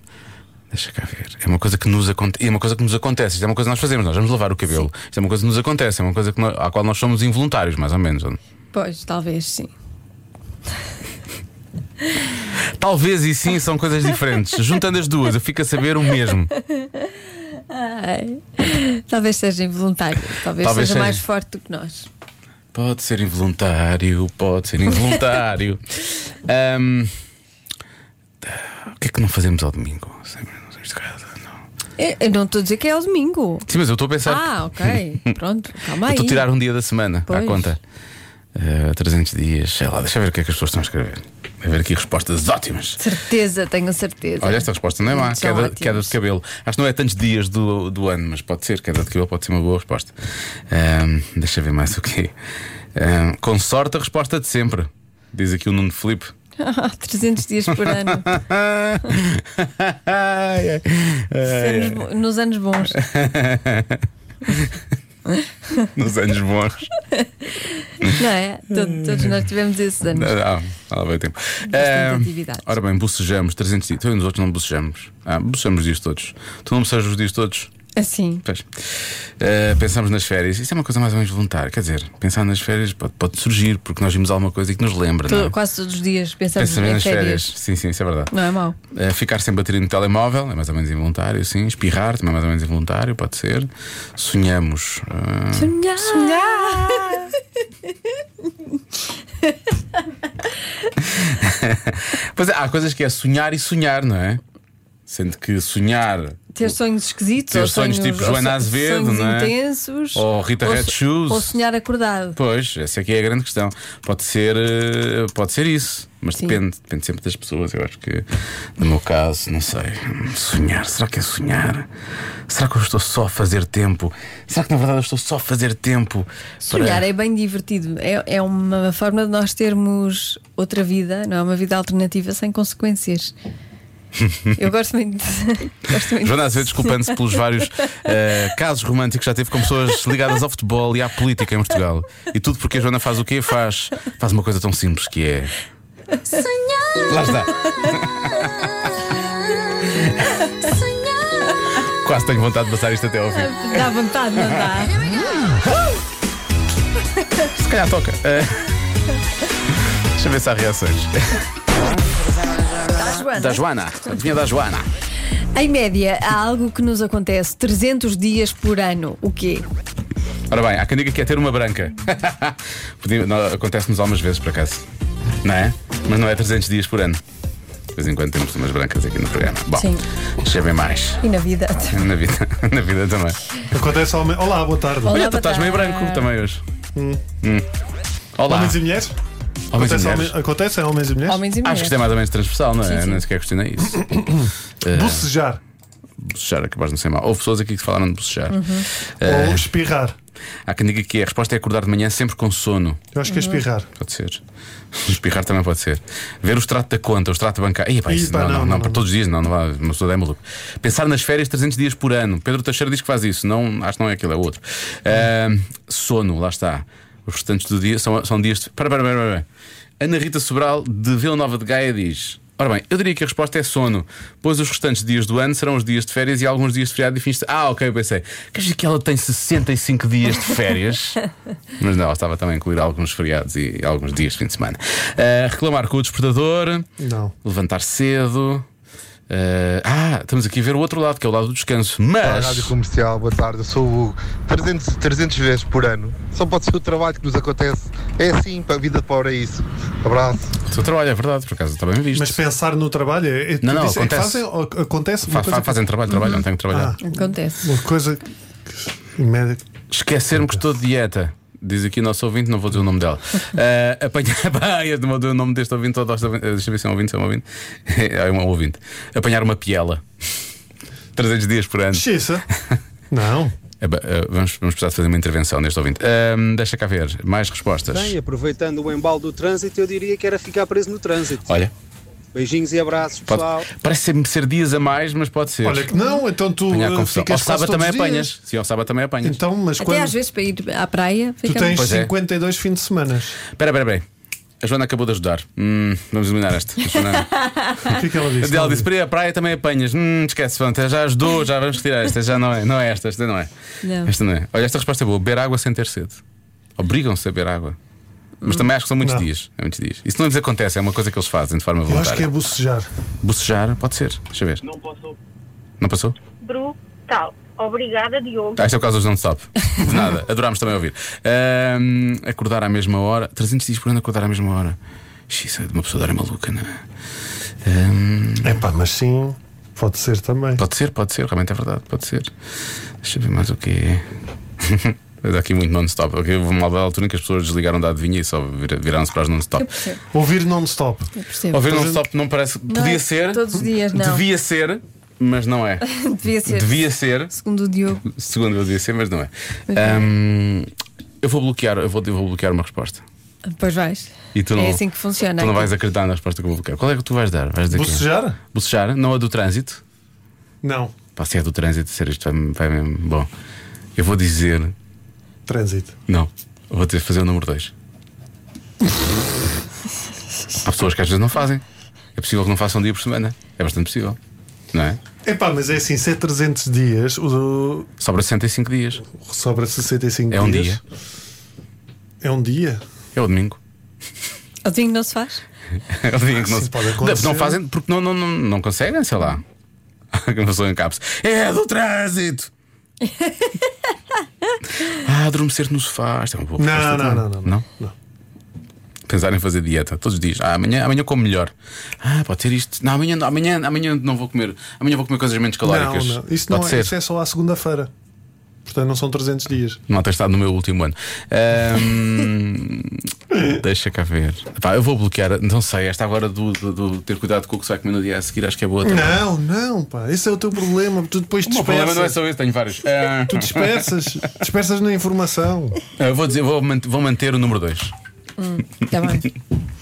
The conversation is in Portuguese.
Deixa cá ver. É uma coisa que nos acontece. É uma coisa que nos acontece. Isto é uma coisa que nós fazemos. Nós vamos lavar o cabelo. Isto é uma coisa que nos acontece. É uma coisa que nós- à qual nós somos involuntários, mais ou menos. Pois, talvez sim. Talvez e sim são coisas diferentes. Juntando as duas, eu fico a saber o mesmo. Talvez seja involuntário, talvez, Talvez seja, seja. mais forte do que nós. Pode ser involuntário, pode ser involuntário. Ahm, O que é que não fazemos ao domingo? Sempre não saímos de casa, não. Eu, eu não estou a dizer que é o domingo. Sim, mas eu estou a pensar. Ah, ok. Pronto, Eu calma aí. estou a tirar um dia da semana à Pois. conta. Ah, 300 dias, sei lá, deixa eu ver o que é que as pessoas estão a escrever. Vai ver aqui respostas ótimas. Certeza, tenho certeza. Olha, esta resposta não é má. Muito são Queda, ótimos. queda de cabelo. Acho que não é tantos dias do, do ano, mas pode ser. Queda de cabelo pode ser uma boa resposta. Ahm, deixa eu ver mais o quê. Ahm, com sorte, a resposta de sempre. Diz aqui o Nuno Felipe. 300 Ah, dias por ano, É, nos, bo- nos anos bons. Nos anos bons. Não é? Hum. Todo- todos nós tivemos esses anos. Ah, há bem tempo. Bastante Ahm, atividade. ora bem, bocejamos 300 dias. Tu e nos outros não bocejamos. Ah, bocejamos os dias todos. Tu não bocejas os dias todos? Assim. Pois. Eh, pensamos nas férias. Isso é uma coisa mais ou menos voluntária. Quer dizer, pensar nas férias pode, pode surgir porque nós vimos alguma coisa que nos lembra, to- não é? quase todos os dias pensamos Pensamos em nas férias. férias. Sim, sim, isso é verdade. Não é mau. Eh, ficar sem bateria no telemóvel é mais ou menos involuntário, sim. Espirrar também é mais ou menos involuntário, pode ser. Sonhamos. ah, Sonhar. Pois é, há coisas que é sonhar e sonhar, não é? Sendo que sonhar. Ter sonhos esquisitos, Ter ou sonhos tipo ou Joana son- Azevedo, sonhos não é? intensos, Ou Rita ou Red so- Shoes. ou sonhar acordado. Pois, essa aqui é a grande questão. Pode ser, eh, pode ser isso, mas Sim. depende, depende sempre das pessoas. Eu acho que, no meu caso, não sei. Sonhar, será que é sonhar? Será que eu estou só a fazer tempo? Será que na verdade eu estou só a fazer tempo? Sonhar para... é bem divertido. É, é uma forma de nós termos outra vida, não é? Uma vida alternativa sem consequências. Eu gosto muito. de- gosto muito Joana de- Azevedo desculpando-se pelos vários eh, casos românticos que já teve com pessoas ligadas ao futebol e à política em Portugal. E tudo porque a Joana faz o quê? Faz, faz uma coisa tão simples que é. Sonhar! Lá está! Quase tenho vontade de passar isto até ao fim. Dá vontade, não dá? Se calhar toca. Eh, Deixa eu ver se há reações. Da Joana. Adivinha da Joana. Em média, há algo que nos acontece 300 dias por ano. O quê? Ora bem, há quem diga que é ter uma branca. Podia- não, Acontece-nos algumas vezes, por acaso. Não é? Mas não é 300 dias por ano. De vez em quando temos umas brancas aqui no programa. Bom, Sim. deixa eu ver mais. E na vida? Na vida, na vida também. Acontece ao me- Olá, boa tarde. Olá, Olha, tu boa estás meio tarde. branco também hoje. Hum. Olá. Homens e mulheres? Homens e acontece, a mulheres. homen- acontece a homens e mulheres? Homens e Acho que mulheres. isto é mais ou menos transversal, não é? Sim, sim. Não sequer questionei isso. É. Bocejar Bocejar, acabaste de não ser mal. Houve pessoas aqui que falaram de bocejar. Uhum. É. ou espirrar. Há quem diga que a resposta é acordar de manhã sempre com sono. Eu acho que é espirrar. Pode ser. Espirrar também pode ser. Ver o extrato da conta, o extrato bancário. Ih, pá, isso, Ih, pá, não, não, não, não, não, para não. todos os dias não, não vá, uma pessoa é maluco. Pensar nas férias 300 dias por ano. Pedro Teixeira diz que faz isso. Não, acho que não é aquilo, é outro. Ahm, sono, lá está. Os restantes do dia são, são dias. De... Para, para, para, para, para. Ana Rita Sobral, de Vila Nova de Gaia, diz. Ora bem, eu diria que a resposta é sono, pois os restantes dias do ano serão os dias de férias e alguns dias de feriado e fins de. Ah, ok, eu pensei. Quer dizer que ela tem 65 dias de férias? Mas não, estava também a incluir alguns feriados e alguns dias de fim de semana. Ah, reclamar com o despertador. Não. Levantar cedo. Ah, ah, estamos aqui a ver o outro lado, que é o lado do descanso. Olá, Rádio Mas. Comercial, boa tarde, eu sou o Hugo. 300, 300 vezes por ano. Só pode ser o trabalho que nos acontece. É assim, para a vida de pobre é isso. Abraço. O teu trabalho é verdade, por acaso, está bem visto. Mas pensar no trabalho é. é- tu Não, não, disse, é que acontece. fazem, ou- acontece uma Fa- coisa fa- que- fazem trabalho, trabalho, não tenho que trabalhar. Ah, Acontece. uma coisa que. em média- Esquecer-me que estou de dieta. Diz aqui o nosso ouvinte, não vou dizer o nome dela. Ah, apanhar. Bah, eu não vou dizer o nome deste ouvinte ou desta ouvinte. Ah, Deixa eu ver se é um ouvinte, se é um ouvinte. É um ouvinte. Apanhar uma piela. 300 dias por ano. Xiça. Não. Eh, ba- eh, Vamos, vamos precisar de fazer uma intervenção neste ouvinte. Ahm, deixa cá ver, mais respostas. Bem, aproveitando o embalo do trânsito, eu diria que era ficar preso no trânsito. Olha, Beijinhos e abraços, pode- pessoal. parece sempre ser dias a mais, mas pode ser. Olha que não, então tu Apanhar eh, confusão. Ao ficas quase sábado todos também os dias. apanhas. Sim, ao sábado também apanhas. Então, Até mas às quando vezes para ir à praia, tu fica tens Pois é. 52 fins de semana, Espera, espera, espera. A Joana acabou de ajudar. Hum, vamos eliminar esta. A Joana- o que é que ela disse? Ela disse: para ir à praia também apanhas. Hum, esquece, pronto, já ajudou, já vamos retirar esta. Já não é, não é esta, esta não é. Não. Esta não é. Olha, esta resposta é boa: beber água sem ter sede. Obrigam-se a beber água. Mas também acho que são muitos Não. dias. É muitos dias. Isso não lhes acontece, é uma coisa que eles fazem de forma Eu acho voluntária. que é bocejar. Bocejar, pode ser. Deixa eu ver. Não passou. Não passou? Brutal. Obrigada, Diogo. Ah, isto é por causa dos non-stop. De nada. Adorámos também ouvir. Ahm, acordar à mesma hora. 300 dias por ano acordar à mesma hora. Ixi, Isso é de uma pessoa dar é maluca, não é? Ahm, É pá, mas sim, pode ser também. Pode ser, pode ser, realmente é verdade, pode ser. Deixa eu ver mais o que é. Mas há aqui muito non-stop. Ok, Houve uma altura altura em que as pessoas desligaram da adivinha e só vir- viraram-se para as non-stop. Ouvir non-stop. percebo. Ouvir non-stop não parece. Podia é ser. todos os dias, não. Devia ser, mas não é. Devia ser. Devia ser. Segundo o Diogo. Segundo eu devia ser, mas não é. Ahm, eu vou bloquear, eu vou, eu vou bloquear uma resposta. Depois vais. E tu não, é assim que funciona. tu não vais acreditar na resposta que eu vou bloquear. Qual é que tu vais dar? Vais dizer quê? Bocejar? Bocejar? Não a do trânsito? Não. Pá, se é do trânsito, sério, isto vai, vai mesmo. Bom, eu vou dizer. Trânsito. Não, eu vou ter de fazer o número 2. Há pessoas que às vezes não fazem. É possível que não façam um dia por semana. É bastante possível. Não é? É pá, mas é assim, se é 300 dias, o- Sobra 65 dias. sobra 65 É um dias. dia. É um dia. É o domingo. O domingo não se faz? É o domingo que não, Ah, Sim, se- pode acontecer. não fazem porque não, não, não, não conseguem, sei lá. Que uma pessoa encapse. É do trânsito! ah, adormecer no sofá. Isto é uma boa Não, proposta não, também. não, não, não. Pensar em fazer dieta todos os dias. Ah, amanhã, amanhã como melhor. Ah, pode ser isto. Não, amanhã, não, amanhã, amanhã não vou comer. Amanhã vou comer coisas menos calóricas. Não, não. Isto pode não é, ser. isto é só à segunda-feira. Portanto, não são 300 dias. Não tem estado no meu último ano. Ahm, deixa cá ver. Pá, eu vou bloquear. Não sei, esta agora do, do- do ter cuidado com o que se vai comer no dia a seguir, acho que é boa também. Não, não, pá. Esse é o teu problema. Tu depois O meu problema não é dispersas. só esse, tenho vários. Ah, Tu dispersas. dispersas na informação. eu vou dizer, vou, mant- vou manter o número 2. Está Tá bem.